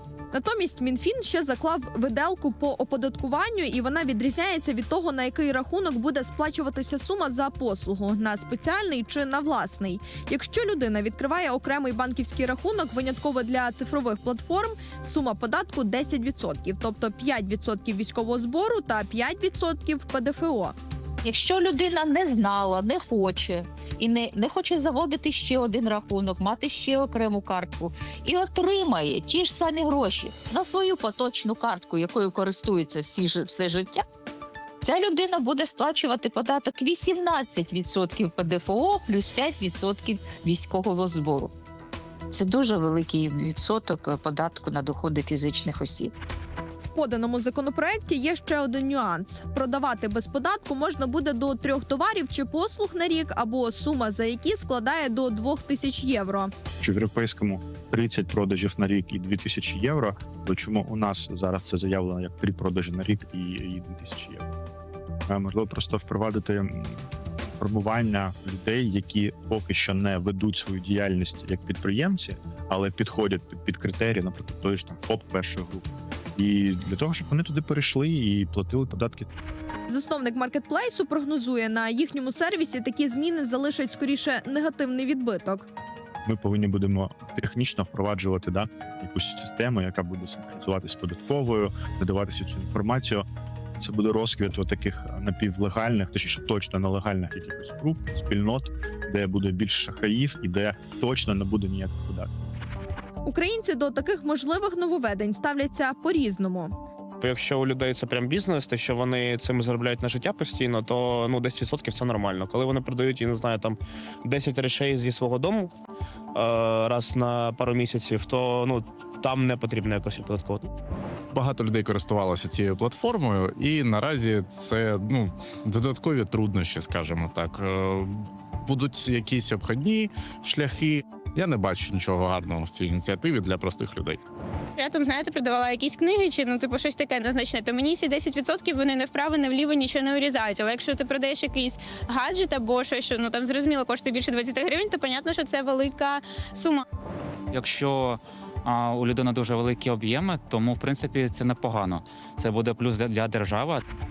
Натомість МінФін ще заклав виделку по оподаткуванню, і вона відрізняється від того, на який рахунок буде сплачуватися сума за послугу на спеціальний чи на власний. Якщо людина відкриває окремий банківський рахунок, винятково для цифрових платформ, сума податку 10%, тобто 5% військового збору та 5% ПДФО. Якщо людина не знала, не хоче і не, не хоче заводити ще один рахунок, мати ще окрему картку і отримає ті ж самі гроші на свою поточну картку, якою користується всі все життя. Ця людина буде сплачувати податок 18% ПДФО плюс 5% військового збору. Це дуже великий відсоток е, податку на доходи фізичних осіб. Поданому законопроекті є ще один нюанс: продавати без податку можна буде до трьох товарів чи послуг на рік, або сума за які складає до 2 тисяч євро. Чи в європейському 30 продажів на рік і 2000 євро, то чому у нас зараз це заявлено як 3 продажі на рік і, і 2000 євро? Е, Можливо, просто впровадити формування людей, які поки що не ведуть свою діяльність як підприємці, але підходять під, під критерії, наприклад, той ж там ФОП першої групи. І для того, щоб вони туди перейшли і платили податки Засновник маркетплейсу прогнозує на їхньому сервісі такі зміни залишать скоріше негативний відбиток. ми повинні будемо технічно впроваджувати да, якусь систему, яка буде синхронізуватися з податковою, надаватися цю інформацію. Це буде розквіт таких напівлегальних, точніше точно нелегальних якихось груп, спільнот, де буде більше шахраїв і де точно не буде ніяких податків. Українці до таких можливих нововведень ставляться по-різному. То якщо у людей це прям бізнес, те, що вони цим заробляють на життя постійно, то ну 10% це нормально. Коли вони продають, я не знаю, там 10 речей зі свого дому е, раз на пару місяців, то ну там не потрібно якось оподатковувати. Багато людей користувалося цією платформою, і наразі це ну додаткові труднощі, скажімо так. Е, Будуть якісь обходні шляхи. Я не бачу нічого гарного в цій ініціативі для простих людей. Я там, знаєте, продавала якісь книги, чи ну, типу, щось таке незначне, то мені ці 10% вони не вправо, не вліво нічого не урізають. Але якщо ти продаєш якийсь гаджет або щось, що ну там зрозуміло коштує більше 20 гривень, то понятно, що це велика сума. Якщо а, у людини дуже великі об'єми, тому в принципі це непогано. Це буде плюс для, для держави.